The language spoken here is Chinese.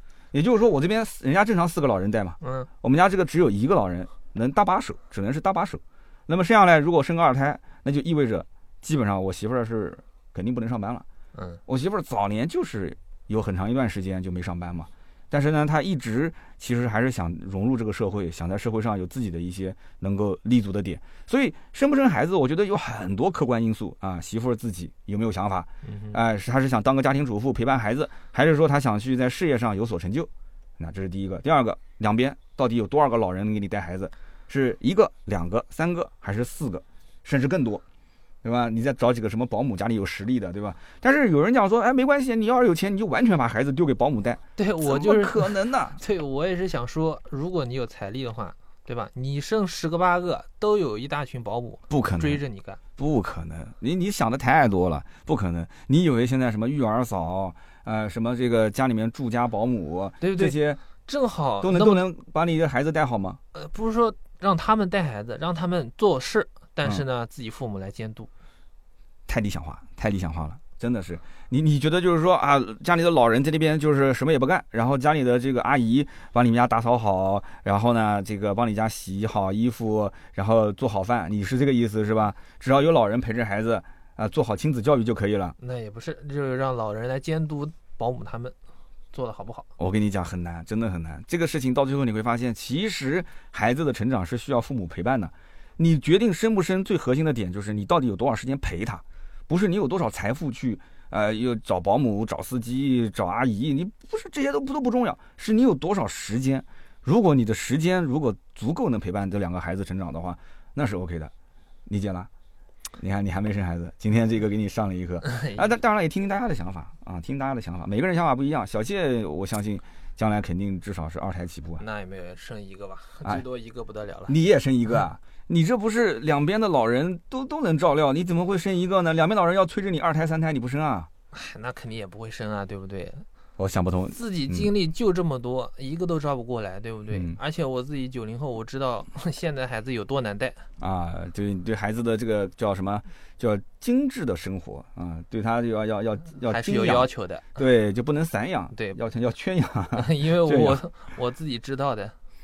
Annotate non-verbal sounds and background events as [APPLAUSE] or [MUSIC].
也就是说，我这边四人家正常四个老人带嘛，嗯，我们家这个只有一个老人能搭把手，只能是搭把手。那么生下来如果生个二胎，那就意味着基本上我媳妇儿是肯定不能上班了。嗯，我媳妇儿早年就是有很长一段时间就没上班嘛，但是呢，她一直其实还是想融入这个社会，想在社会上有自己的一些能够立足的点。所以生不生孩子，我觉得有很多客观因素啊，媳妇儿自己有没有想法，嗯哼，哎、是她是想当个家庭主妇陪伴孩子，还是说她想去在事业上有所成就？那这是第一个。第二个，两边到底有多少个老人能给你带孩子？是一个、两个、三个，还是四个，甚至更多，对吧？你再找几个什么保姆，家里有实力的，对吧？但是有人讲说，哎，没关系，你要是有钱，你就完全把孩子丢给保姆带，对我怎么就是可能呢？对我也是想说，如果你有财力的话，对吧？你剩十个八个，都有一大群保姆 [LAUGHS] 不可能，追着你干。不可能，你你想的太多了，不可能。你以为现在什么育儿嫂，呃，什么这个家里面住家保姆，对不这对？些正好都能那都么能把你的孩子带好吗？呃，不是说让他们带孩子，让他们做事，但嗯是呢，自己父母来监督。太理想化，太理想化了，真的是。你你觉得就是说啊，家里的老人在那边就是什么也不干，然后家里的这个阿姨把你们家打扫好，然后呢，这个帮你家洗好衣服，然后做好饭，你是这个意思是吧？只要有老人陪着孩子啊、做好亲子教育就可以了。那也不是，就是让老人来监督保姆他们做的好不好。 [LAUGHS] 我跟你讲很难，真的很难。这个事情到最后你会发现，其实孩子的成长是需要父母陪伴的。你决定生不生，最核心的点就是你到底有多少时间陪他，不是你有多少财富去，呃，又找保姆、找司机、找阿姨，你不是这些都不都不重要，是你有多少时间。如果你的时间如果足够能陪伴这两个孩子成长的话，那是 OK 的，理解啦。你看，你还没生孩子，今天这个给你上了一课。哎啊，当当然也听听大家的想法啊，听大家的想法，每个人想法不一样。小谢，我相信将来肯定至少是二胎起步啊。那也没有，生一个吧，哎最多一个不得了了。你也生一个啊？嗯你这不是两边的老人都都能照料，你怎么会生一个呢？两边老人要催着你二胎三胎，你不生啊？哎那肯定也不会生啊，对不对？我想不通。自己精力就这么多，一个都照不过来，对不对？嗯而且我自己九零后，我知道 [LAUGHS] 现在孩子有多难带。啊，对对孩子的这个叫什么叫精致的生活啊，对他就要要要要还是精有养要求的， [LAUGHS] 对，就不能散养，对要要圈养因为这样我 [LAUGHS] 我自己知道的，